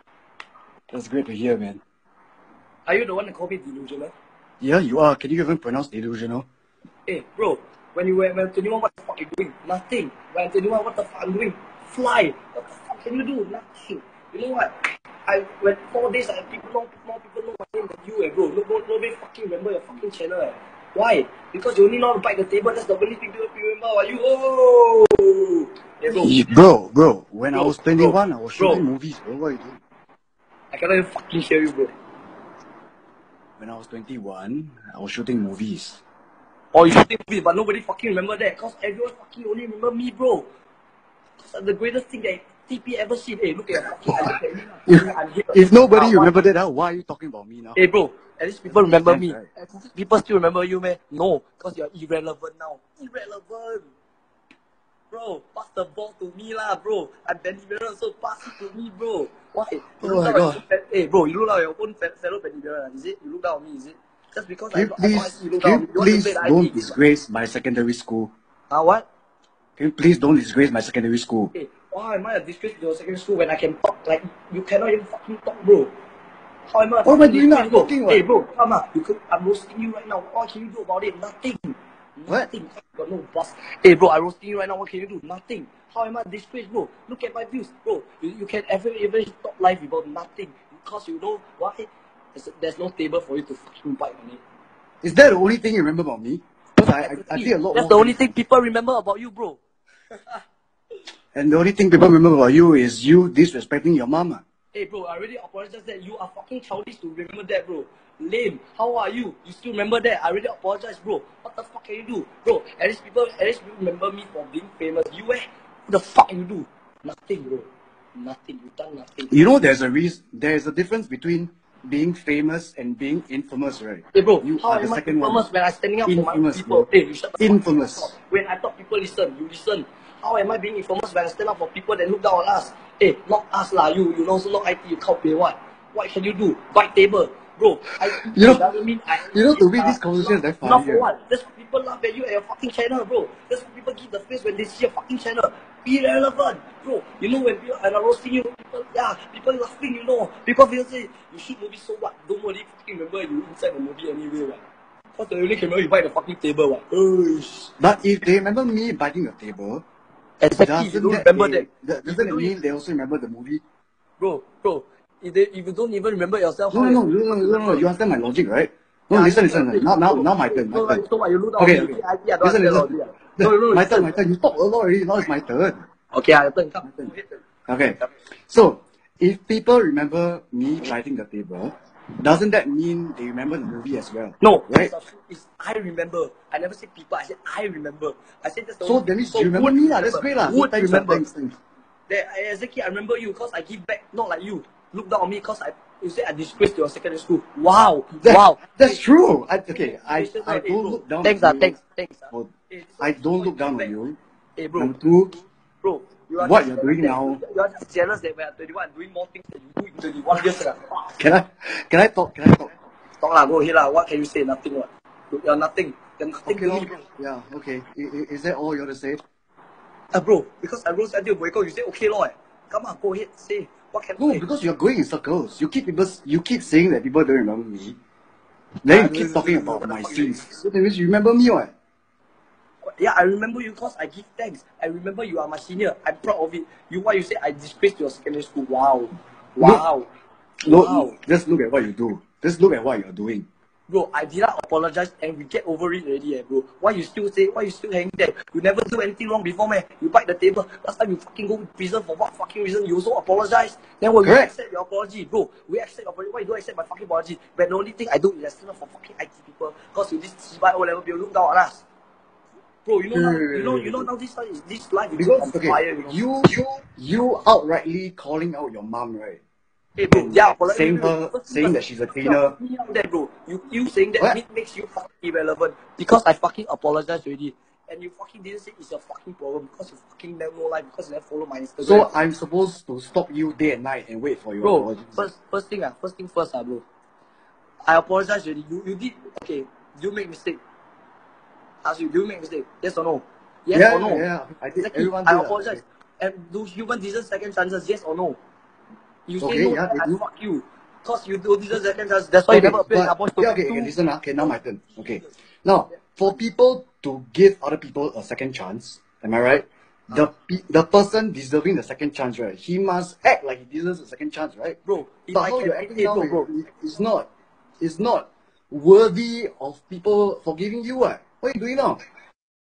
That's great to hear, man. Are you the one that called me delusional? Yeah, you are. Can you even pronounce delusional? Hey, bro, when you were when 21, what the fuck you doing? Nothing. When 21, what the fuck I'm doing? Fly. What the fuck can you do? Nothing. You know what? I when four days, I people know more people know my name than you, eh, bro. No, no, nobody fucking remember your fucking channel, eh. Why? Because you only know how to bite the table. That's the only thing people remember. Are you? Oh, yeah, bro. Bro, bro, when I was 21, I was bro. shooting movies, bro. What are you doing? I cannot even fucking hear you, bro. When I was 21, I was shooting movies. Oh, you shooting movies, but nobody fucking remember that. Cause everyone fucking only remember me, bro. Cause I'm the greatest thing that TP ever seen. Eh, hey, look at fucking, look at me. If, if nobody remember that, how- why are you talking about me now? Hey, bro. At least people remember me. right? People still remember you, man. No, cause you're irrelevant now. Irrelevant. Bro, pass the ball to me lah, bro. I'm Benny Vera, so pass it to me, bro. Why? You Oh look my God. your Hey, bro, you look down at your own fe- fellow Benny Vera, is it? You look down on me, is it? Just because Can I, you I, I please, you look can down on you me. You want to please don't IT? disgrace my secondary school? Ah, what? Can you please don't disgrace my secondary school? Hey, why am I a disgrace to your secondary school when I can talk like you cannot even fucking talk, bro? How am I? What am I doing now? bro? talking. Hey, bro, come on. You could, I'm roasting you right now. What can you do about it? Nothing. What? Nothing. You got no boss. Hey, bro, I'm roasting you right now. What can you do? Nothing. How am I a disgrace, bro? Look at my views, bro. You, you can ever even talk life about nothing because you know why? There's, there's no table for you to fucking bite on it. Is that the only thing you remember about me? Because I, I, I did a lot That's the only thing people remember about you, bro. And the only thing people remember about you is you disrespecting your mama. Hey bro, I already apologized that you are fucking childish to remember that, bro. Lame. How are you? You still remember that? I already apologized, bro. What the fuck can you do, bro? At least people, at least people remember me for being famous. You eh? What the fuck you do? Nothing, bro. Nothing. You done nothing. You know there's a reason, there's a difference between being famous and being infamous, right? Hey bro, You how are the am I second one. infamous when I standing up for my people? bro. Hey, you shut the fuck up. Infamous. When I talk, people listen. You listen. How am I being infamous when I stand up for people that look down on us? Hey, not us lah. You, you know, so not IT. You can't pay what? What can you do? Bite table, bro. I, You know- doesn't mean I. you know, to me, uh, this conversation is very not- Not funny, for yeah. what? That's what people laugh at you at your fucking channel, bro. That's what people give the face when they see your fucking channel. Irrelevant, bro. You know when people are roasting you, people, yeah, people laughing, you know, because people say you shoot movie, so what? Don't really fucking remember you inside the movie anyway, right? Cause the only camera you buy the fucking table, what? But if they remember me biting the table, Exactly, you doesn't don't that, remember they, that. doesn't you that mean they also remember the movie? Bro, bro, if, they, if you don't even remember yourself, No, no, no, you- no, no, no, you understand my logic, right? No, listen, listen, now, now, now my turn, my turn. So what, you look Okay, okay. I, I Listen, listen. No, no, my turn, my turn. You talk a lot already, now it's my turn. Okay, I turn, come. Okay, so if people remember me biting the table, doesn't that mean they remember the movie as well? No, right? it's, it's I remember. I never said people. I said I remember. I said that's the So only- that means so you remember me lah. That's great lah. So Would thanks, remember. thanks, thanks. That I, exactly, I remember you because I give back, not like you. Look down on me because I you say I disgraced your secondary school. Wow, That- wow. That's true. I, okay, I, I don't bro. look down Thanks, on ah, you. thanks, thanks. Hey, this I don't this look down on you. Hey, bro. Number two, Bro, you are What just you're doing now- You are just jealous that we are 21 and doing more things than you do in 21 years. ah. can I, can I talk? Can I talk? Talk lah, go ahead lah. What can you say? Nothing. What? You're nothing. You're nothing Okay, to me, bro. yeah, okay. I, i- is that all you want to say? Ah, bro, because I rose until Boyko, you say okay, lor. eh. Come on, go ahead, say. What can No, I? because you're going in circles. You keep people, you keep saying that people don't remember me. Then Ah, you keep talking about my sins. So that means you remember me, what? Yeah, I remember you because I give thanks. I remember you are my senior. I'm proud of it. You what you say? I disgraced your secondary school. Wow, wow, Look, wow, just look at what you do. Just look at what you're doing. bro. I did not apologize and we get over it already, eh, bro. Why you still say? Why you still hang there? You never do anything wrong before, man. You bite the table. Last time you fucking go to prison for what fucking reason? You also apologize. Then when we Correct. accept your apology, bro, we accept your apology. Why you don't accept my fucking apology? But the only thing I do is I stand up for fucking IT people because you this Chibai O level people look down on us. Bro, you know now, you know, you know now this is this life is Because on okay, fire, you know. you you you outrightly calling out your mom, right? Hey bro, yeah, like, Saying her- saying that she's a cleaner. me bro. You you saying that What? make, makes you fucking irrelevant because I fucking apologized already, and you fucking didn't say it's your fucking problem because you fucking never know life because you never follow my Instagram. So I'm supposed to stop you day and night and wait for your bro, apology. first first thing ah, first thing first ah, bro. I apologize already. You you did okay. You make mistake? Ask you, do you make mistake? Yes or no? Yes yeah, or no? yeah, I did. Exactly. Everyone I apologize. And do human deserve second chances? Yes or no? You say Okay, no, yeah, I do. fuck you. Cause you don't deserve second chances. That's why you never appear in boys yeah, okay, okay, listen, okay, now my turn. Okay. Now, for people to give other people a second chance, am I right? The the person deserving the second chance, right? He must act like he deserves a second chance, right? Bro, But I how you're acting now, bro, it's not, it's not worthy of people forgiving you. What? What are you doing now?